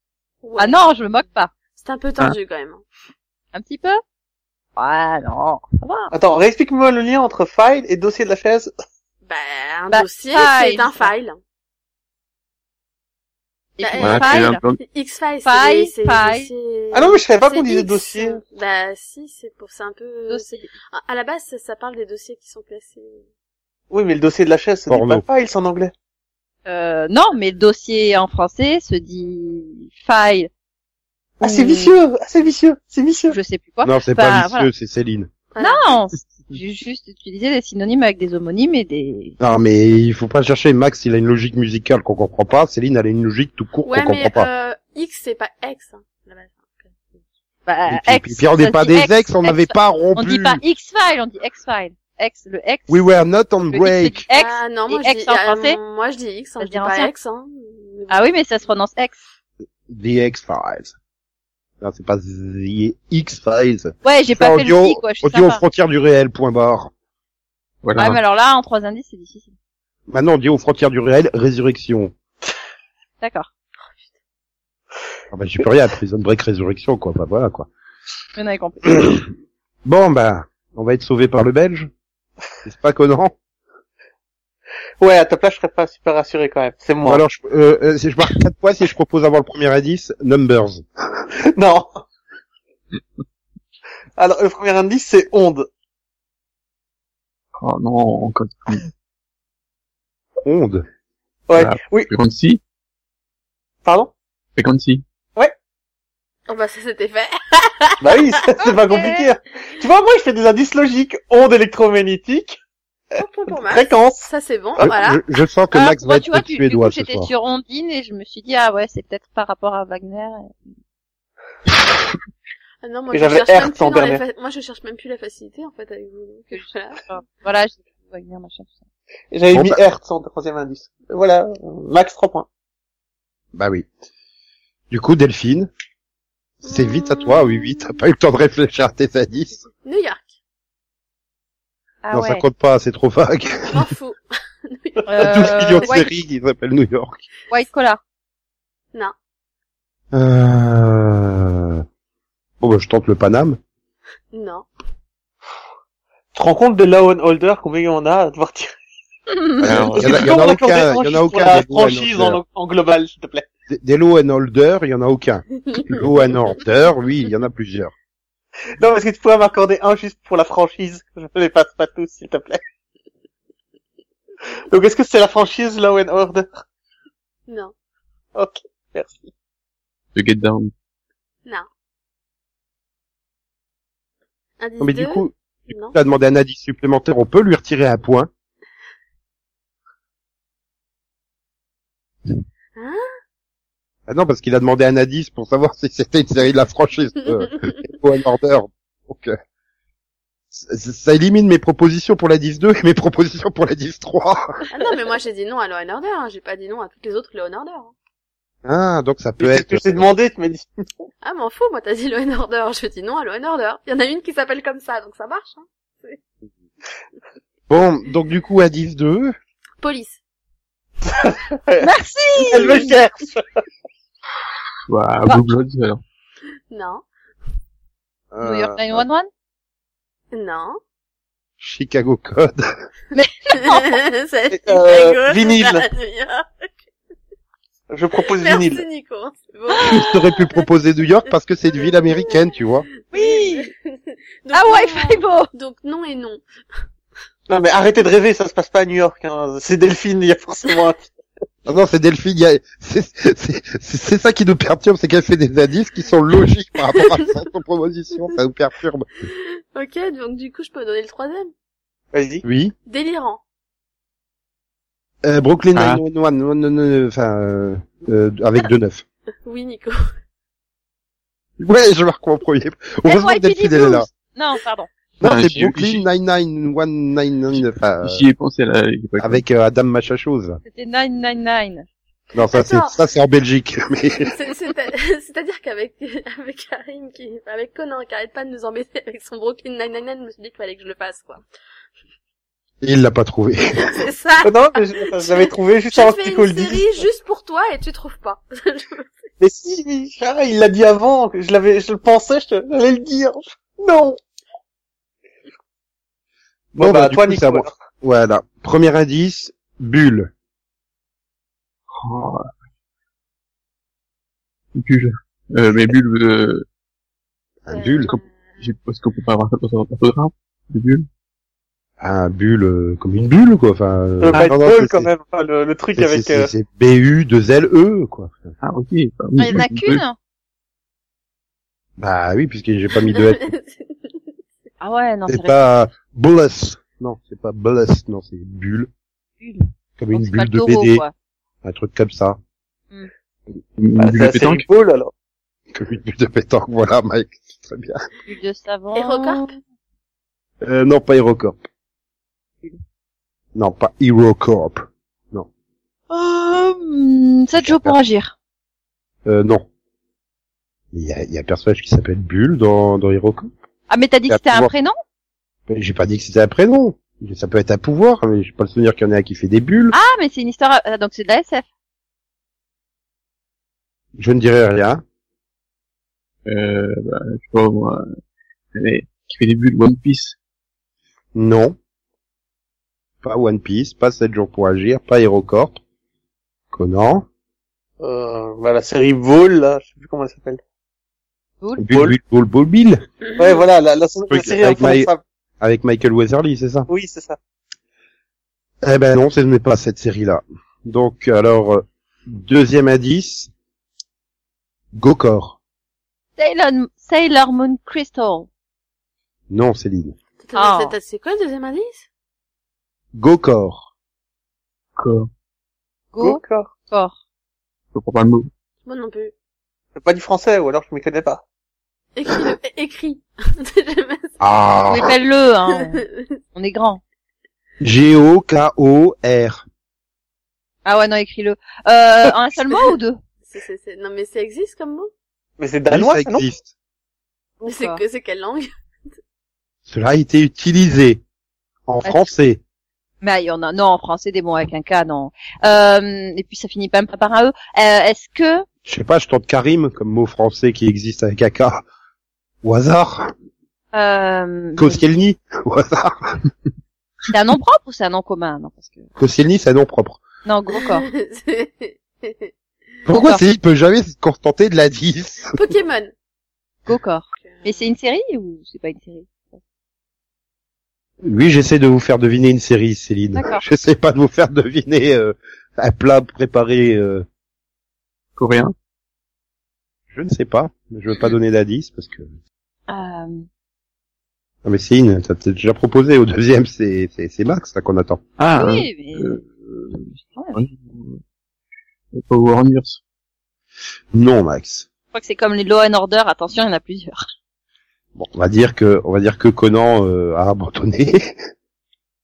Ouais. Ah non, je me moque pas. C'est un peu tendu quand même. hein. Un petit peu Ah non, ça va. Attends, réexplique-moi le lien entre file et dossier de la chaise. Bah un Bah, dossier, file. c'est un file. Et Bah, puis, euh, c'est Eh, file, un peu- File, X-Files, c'est c'est file. dossier- Ah non, mais je savais pas c'est qu'on disait X. dossier. Bah si, c'est pour c'est un peu dossier. Ah, À la base, ça, ça parle des dossiers qui sont classés. Oui, mais le dossier de la chaise, c'est Porno. pas files en anglais. Euh, non, mais le dossier en français se dit file, Ah, c'est Mmh. vicieux, ah, c'est vicieux, c'est vicieux. je sais plus quoi. non, c'est Bah, pas vicieux, voilà. c'est Céline. Non, j'ai juste utilisé des synonymes avec des homonymes et des... Non, mais il faut pas chercher. Max, il a une logique musicale qu'on comprend pas. Céline, elle a une logique tout court Ouais, qu'on mais comprend pas. euh, X, c'est pas X. hein, à la base. Bah, et puis, ex, puis- puis on n'est ça pas dit des ex, ex, on n'avait pas rompu. On dit pas X-File, on dit X-File. X, le X. We were not on le break. X, c'est dit X. ah non, moi et je X dis en ah, français Moi je dis X, Ça hein, je se dis dit pas ancien. X. Hein. Ah oui, mais ça se prononce X. The X-Files. Non, c'est pas The X-Files. Ouais, j'ai pas fait le audio, petit, quoi, je suis audio aux sympa. frontières du réel, point barre. Voilà. Ouais, mais alors là, en trois indices, c'est difficile. Maintenant, audio aux frontières du réel, résurrection. D'accord. Ah bah, j'y peux rien, Prison Break, résurrection, quoi. Bah, voilà, quoi. Vous en avez compris. Bon, bah, on va être sauvé par le Belge. C'est pas Conan. Ouais, à ta place, je serais pas super rassuré quand même. C'est Bon, moi. alors, je, euh, euh, si je marque 4 points si je propose avant le premier indice, Numbers. Non. alors, le premier indice, c'est onde. Oh non, encore. Onde. Ouais. Voilà. Oui, Frequency, pardon? frequency. Oh bah ça c'était fait. bah oui, c'est c'est pas compliqué. hein. Tu vois, moi, je fais des indices logiques. Onde électromagnétique, Bon, bon, bon, Max. fréquence. Ça c'est bon, Je- voilà. je, je sens que Oh, Ah, Max moi, va être tu vois, suédois tu, du coup, ce j'étais soir. sur Ondine et je me suis dit, ah ouais, c'est peut-être par rapport à Wagner. Ah non, moi Et je j'avais cherche R même plus en dans les dernier. fa- moi je cherche même plus la facilité en fait avec vous. euh, Que je- Voilà. Enfin, voilà, j'ai dit Wagner, machin, tout ça. J'avais Bon, mis bah. Hertz en troisième indice. Voilà. Max 3 points. Bah oui. Du coup, Delphine, c'est Hmm. vite à toi. Oui, oui, t'as pas eu le temps de réfléchir à tes indices. New York, Ah non, ça ouais. Euh, compte pas, c'est trop vague. je m'en fous. T'as 12 millions de White, séries qui s'appellent New York. White Collar. Euh... Bon, bah, je tente le Paname. Non. Tu te rends compte de Lawn Holder, combien il y en a à devoir tirer? Alors, Il y en a- Tu il y en a peux me aucun, raconter il y en a franchise pour aucun, La des Law and franchise Order. en, en global, s'il te plaît. Des- Des Law and Order, il y en a aucun. Hmm. Law and Order, oui, il y en a plusieurs. Non, est-ce que tu pourrais m'accorder un juste pour la franchise Je ne les passe pas tous, s'il te plaît. Donc, est-ce que c'est la franchise Law and Order Non. Ok, merci. The Get Down. Indice Non, mais du deux, coup, non. tu as demandé un indice supplémentaire, on peut lui retirer un point. Hein Ah non, parce qu'il a demandé un indice pour savoir si c'était une série de la franchise euh, Law and Order. Donc, euh, ça, ça élimine mes propositions pour la 10-2 et mes propositions pour la 10-3. Ah non, mais moi j'ai dit non à Law and Order, hein. j'ai pas dit non à toutes les autres Law and Order. hein. Ah, donc ça peut C'est ce être... que je t'ai demandé, tu m'as dit. Ah m'en fous, moi t'as dit Law and Order, je dis non à Law and Order. Il y en a une qui s'appelle comme ça, donc ça marche. Hein. Bon, donc du coup, à 10-2... Police. Merci! Elle me cherche Voilà, Ah. Blue Bloods, alors. Non. New York euh, 911? Non. Chicago Code. C'est Euh, Chicago, vinyle. c'est pas New York. Euh, Je propose Merci vinyle. Nico. C'est bon. Je t'aurais pu proposer New York parce que c'est une ville américaine, tu vois. Oui! Donc, Ah non. ouais, Fibo! Donc non et non. Non, mais arrêtez de rêver, ça se passe pas à New York. Hein. C'est Delphine, il y a forcément un... Ah non, c'est Delphine, il y a- c'est c'est- c'est- c'est ça qui nous perturbe, c'est qu'elle fait des indices qui sont logiques par rapport à son son proposition, ça nous perturbe. Ok, donc du coup, je peux donner le troisième. Vas-y. Oui. Délirant. Euh, Brooklyn Ah. 911, non, non, non, enfin, euh, euh, avec deux neufs. Oui, Nico. Ouais, je marque mon premier. Heureusement que Delphine, elle est là. Non, pardon. Non, Ouais, c'est j'ai- j'ai- Brooklyn 99199, Euh, enfin, J'y ai pensé là. il est pas con. avec euh, Adam Machachose. C'était 999. Non, ça c'est Attends. ça c'est en Belgique. Mais... C'est- c'est- C'est-à-dire qu'avec avec Karim, qui, avec Conan, qui arrête pas de nous embêter avec son Brooklyn Nine-Nine, je me suis dit qu'il fallait que je le fasse, quoi. Il l'a pas trouvé. C'est ça. Oh, non, mais je- j'avais trouvé juste J'ai avant fait qu'il une le dise. série juste pour toi et tu trouves pas. Mais si, ah, il l'a dit avant. que Je l'avais, je le pensais, je te- j'allais le dire. Non. Bon, bah, du toi, coup, Nico. c'est à moi. alors. Voilà. Premier indice, bulle. Oh. Bulle. Euh, mais bulle, euh, Un Euh, bulle. j'ai- est-ce qu'on peut pas avoir ça dans un orthographe? Des bulles? Un bulle, euh, comme une bulle, quoi. Enfin, euh, Le non, Bible, non, c'est- quand c'est- même, enfin, le, le truc c'est- avec. c'est- euh, C'est B-U-2-L-E, E, quoi. Ah, ok. Bah, oui, Il y en a bulle. qu'une Bah oui, puisque j'ai pas mis de L. Ah ouais, non, C'est c'est pas bolus. Non, c'est pas bolus. Non, c'est bulle. Bulle. Comme Donc, une c'est bulle pas le de taureau, BD. quoi. Un truc comme ça. Une bah, bulle c'est de assez pétanque. football, alors. Comme une bulle de pétanque. Voilà, Mike. C'est Très bien. Bulle de savon. Hérocorp Euh, non, pas HeroCorp. Non, pas HeroCorp. Euh, hmm, sept jours pour agir. Euh, non. Il y a, il y a un personnage qui s'appelle Bulle dans, dans HeroCorp. Ah, mais t'as dit Il y que a c'était un pouvoir. prénom Mais J'ai pas dit que c'était un prénom. Ça peut être un pouvoir, mais j'ai pas le souvenir qu'il y en ait un qui fait des bulles. Ah, mais c'est une histoire... ah, donc c'est de la SF. Je ne dirai rien. Euh, bah, je sais pas, moi. Allez, qui fait des bulles One Piece. Non. Pas One Piece, pas 7 jours pour agir, pas HeroCorp. Conan. Euh, bah, la série Ball, là, je sais plus comment elle s'appelle. Bulle. Bull, Bull, Bull, Bull Bill. Ouais, voilà, la, la, la Truc série avec Maï- imprononçable. Avec Michael Weatherly, c'est ça Oui, c'est ça. Eh ben non, ce n'est pas cette série-là. Donc, alors, euh, deuxième indice. Gokor. Sailor, Sailor Moon Crystal. Non, Céline. Attends, Ah. c'est- C'est quoi le deuxième indice Gokor. Encore. Go. D'accord. Corps. Je comprends pas le mot. Moi non plus. C'est pas du français, ou alors je m'y connais pas. Écris. le- é- Écris. Ah On appelle-le, hein. On est grand. G-O-K-O-R. Ah ouais, non, écris-le. Euh, en un seul mot ou deux C'est- c'est- c'est- Non mais ça existe comme mot Mais c'est Oui, danois, ça ça, non existe. Mais c'est D'accord. que c'est quelle langue Cela a été utilisé en Ah. français. Mais il y en a, non, en français, des mots avec un K, non. Euh, et puis ça finit même pas par un E. Euh, est-ce que... Je sais pas, je tente Karim comme mot français qui existe avec AK. Au hasard. Euh, Koscielny. Au hasard. c'est un nom propre ou c'est un nom commun non, parce que... Koscielny, c'est un nom propre. non, gros corps. C'est- Pourquoi D'accord. c'est, il peut jamais se contenter de la 10? Pokémon. Gokor. Mais c'est une série ou c'est pas une série Oui, j'essaie de vous faire deviner une série, Céline. D'accord. J'essaie pas de vous faire deviner euh, un plat préparé, euh, Coréen. je ne sais pas. Je veux pas donner d'indice parce que... euh, Non mais Céline, t'as peut-être déjà proposé au deuxième, c'est, c'est, c'est Max là qu'on attend. Ah, Oui, mais... euh, oui. Euh, Power Rangers. Non Max. Je crois que c'est comme les Law and Order. Attention, il y en a plusieurs. Bon, on va dire que, on va dire que Conan euh, a abandonné.